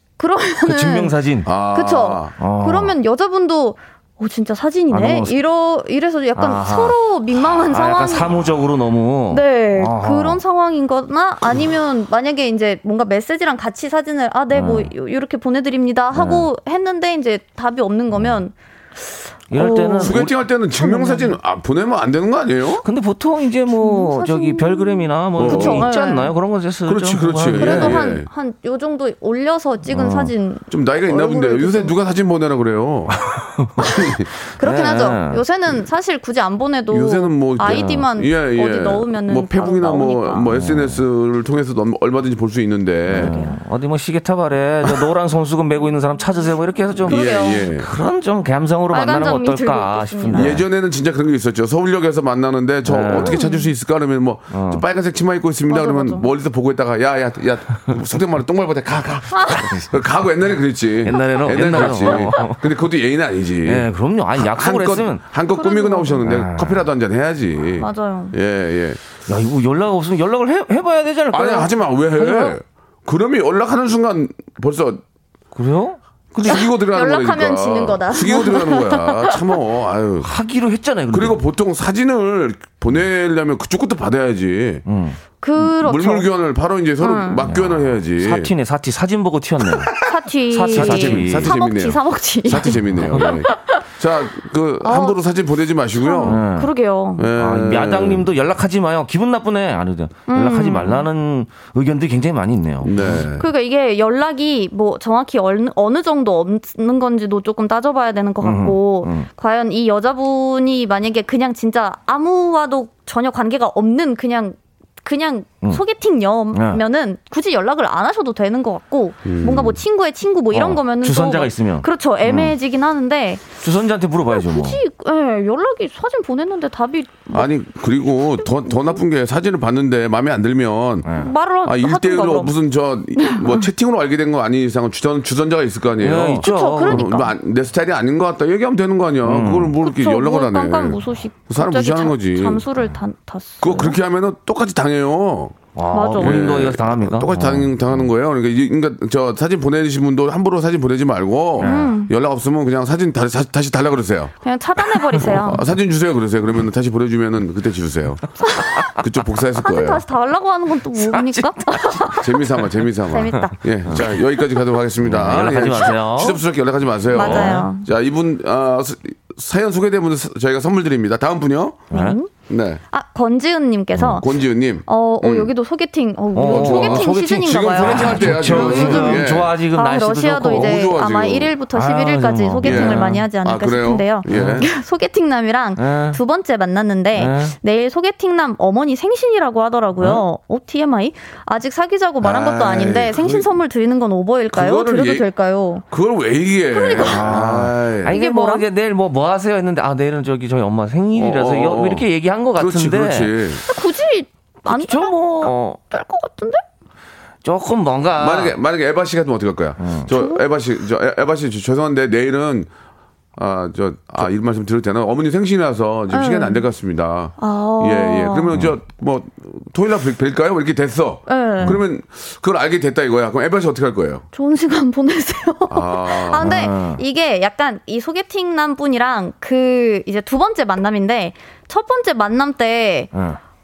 그러면은 그 증명 사진. 아. 그쵸. 아. 그러면 여자분도 오 진짜 아, 사진이네. 너무- 이러 이래서 약간 아하. 서로 민망한 아, 상황. 약간 사무적으로 너무. 네 아하. 그런 상황인거나 아니면 만약에 이제 뭔가 메시지랑 같이 사진을 아 네뭐 이렇게 보내드립니다 하고 했는데 이제 답이 없는 거면 이럴 때는. 어. 소개팅 할 때는 증명사진 아, 보내면 안 되는 거 아니에요? 근데 보통 이제 뭐 사진- 저기 별그램이나 뭐 그쵸. 있지 네. 않나요? 그런 것에 쓰죠. 그렇지, 그렇지. 뭐 그래도 예, 한 예. 한요 정도 올려서 찍은 사진 좀 나이가 있나 본데. 요새 좀- 누가 사진 보내라 그래요? 그렇긴 네. 하죠. 요새는 사실 굳이 안 보내도 요새는 뭐 아이디만 예, 예. 어디 넣으면은 뭐 페북이나 뭐. 뭐 SNS를 통해서 도 얼마든지 볼 수 있는데 어디 뭐 시계타발에 저 노란 손수건 메고 있는 사람 찾으세요. 뭐 이렇게 해서 좀. 예, 예. 그런 좀 감성으로 만나는 들고 어떨까. 싶은데. 예전에는 진짜 그런 게 있었죠. 서울역에서 만나는데 저 네. 어떻게 찾을 수 있을까 그러면 뭐저 빨간색 치마 입고 있습니다. 맞아, 그러면 맞아. 멀리서 보고 있다가 야 야 야 속된 말로 똥 밟아대 가 가. 가고 옛날에 그랬지. 옛날에는- 옛날에 그랬지. 어. 근데 그것도 예의는 아니지. 예, 그럼요. 아니 약속을 한껏 했으면 한껏 꾸미고 나오셨는데 아. 커피라도 한 잔 해야지. 맞아요. 예 예. 야 이거 연락 없으면 연락을 해, 해봐야 되지 않을까요? 아니 하지 마. 왜 해? 그러면 연락하는 순간 벌써 그래요? 숙이고 들어가는 거니까. 연락하면 지는 거다. 숙이고 들어가는 거야. 참어. 아유. 하기로 했잖아요. 근데. 그리고 보통 사진을 보내려면 그쪽 것도 받아야지. 그렇죠. 물물 교환을 바로 이제 서로 막 교환을 해야지. 사티네 사티 사진 보고 튀었네요. 사티. 사티, 사티. 사티 사먹지 재밌네요. 사먹지. 사티 재밌네요. 예. 자, 그 함부로 사진 보내지 마시고요. 그러게요. 예. 아, 야당님도 연락하지 마요. 기분 나쁘네. 아니든 연락하지 말라는 의견들이 굉장히 많이 있네요. 네. 그러니까 이게 연락이 뭐 정확히 어느, 어느 정도 없는 건지도 조금 따져봐야 되는 것 같고 과연 이 여자분이 만약에 그냥 진짜 아무와도 전혀 관계가 없는 그냥 그냥 소개팅녀면은 굳이 연락을 안 하셔도 되는 것 같고 뭔가 뭐 친구의 친구 뭐 이런 어, 거면은 주선자가 또 있으면. 그렇죠 애매해지긴 하는데 주선자한테 물어봐야죠. 뭐. 굳이 예, 연락이 사진 보냈는데 답이 아니, 그리고 더, 더 나쁜 게 사진을 봤는데 마음에 안 들면 말을 아, 하든가 1대1로 그럼. 무슨 저, 뭐 채팅으로 알게 된 거 아닌 이상은 주전, 주전자가 있을 거 아니에요. 예, 있죠. 그쵸, 그러니까. 뭐 안- 내 스타일이 아닌 것 같다. 얘기하면 되는 거 아니야. 그걸 뭐 이렇게 그쵸, 연락을 뭐 하네. 깜깜 무소식 사람 갑자기 무시하는 잠- 거지. 잠수를 다, 탔어 그거 그렇게 하면은 똑같이 당해 요. 아, 맞아. 본인도 예. 이거 당합니까? 똑같이 당, 당하는 거예요. 그러니까, 이- 그러니까 저 사진 보내주신 분도 함부로 사진 보내지 말고 연락 없으면 그냥 사진 다시, 다시 달라 그러세요. 그냥 차단해 버리세요. 아, 사진 주세요 그러세요. 그러면 다시 보내주면은 그때 주세요. 그쪽 복사했을 사진 거예요. 다시 달라고 하는 건 또 뭡니까? 재미삼아 재미삼아. 재밌다. 예, 자 여기까지 가도록 하겠습니다. 네, 연락하지 예, 마세요. 시덥스럽게 연락하지 마세요. 맞아요. 자 이분 아, 스- 사연 소개된 분들 저희가 선물 드립니다. 다음 분요. 네. 아 권지은님께서 권지은님. 어, 어, 음. 여기도 소개팅 어, 어, 소개팅 소개팅. 시즌인가 지금 봐요. 소개팅 할 때야, 저 지금. 지금 예. 좋아 지금 아, 날씨도 러시아도 좋고. 이제 너무 좋아, 아마 지금. 1일부터 아유, 11일까지 정말. 소개팅을 예. 많이 하지 않을까 아? 싶은데요. 예. 소개팅 남이랑 예. 두 번째 만났는데 예. 내일 소개팅 남 어머니 생신이라고 하더라고요. 어, TMI? 아직 사귀자고 말한 것도 아닌데 생신 그- 선물 드리는 건 오버일까요? 드려도 얘- 될까요? 그걸 왜 얘기해? 그러니까. 아, 아, 이게 뭐? 이게 내일 뭐 뭐 하세요 했는데 아 내일은 저기 저희 엄마 생일이라서 어, 어, 어. 여- 이렇게 얘기 한것 그렇지, 같은데 그렇지. 굳이 안 저뭐 뺄것 같은데? 조금 뭔가 만약에 만약에 에바 씨 같으면 어떻게 할 거야? 저 에바 씨, 저 에- 에바 씨 저- 죄송한데 내일은 아 저 아 이런 말씀 드려도 되나? 어머니 생신이라서 지금 시간이 안 될 것 같습니다. 아. 예 예. 그러면 저뭐 토요일 날 뵐- 뵐까요? 이렇게 됐어. 네. 그러면 그걸 알게 됐다 이거야. 그럼 에바 씨 어떻게 할 거예요? 좋은 시간 보내세요. 아. 아, 근데 이게 약간 이 소개팅 남 분이랑 그 이제 두 번째 만남인데 첫 번째 만남 때 어.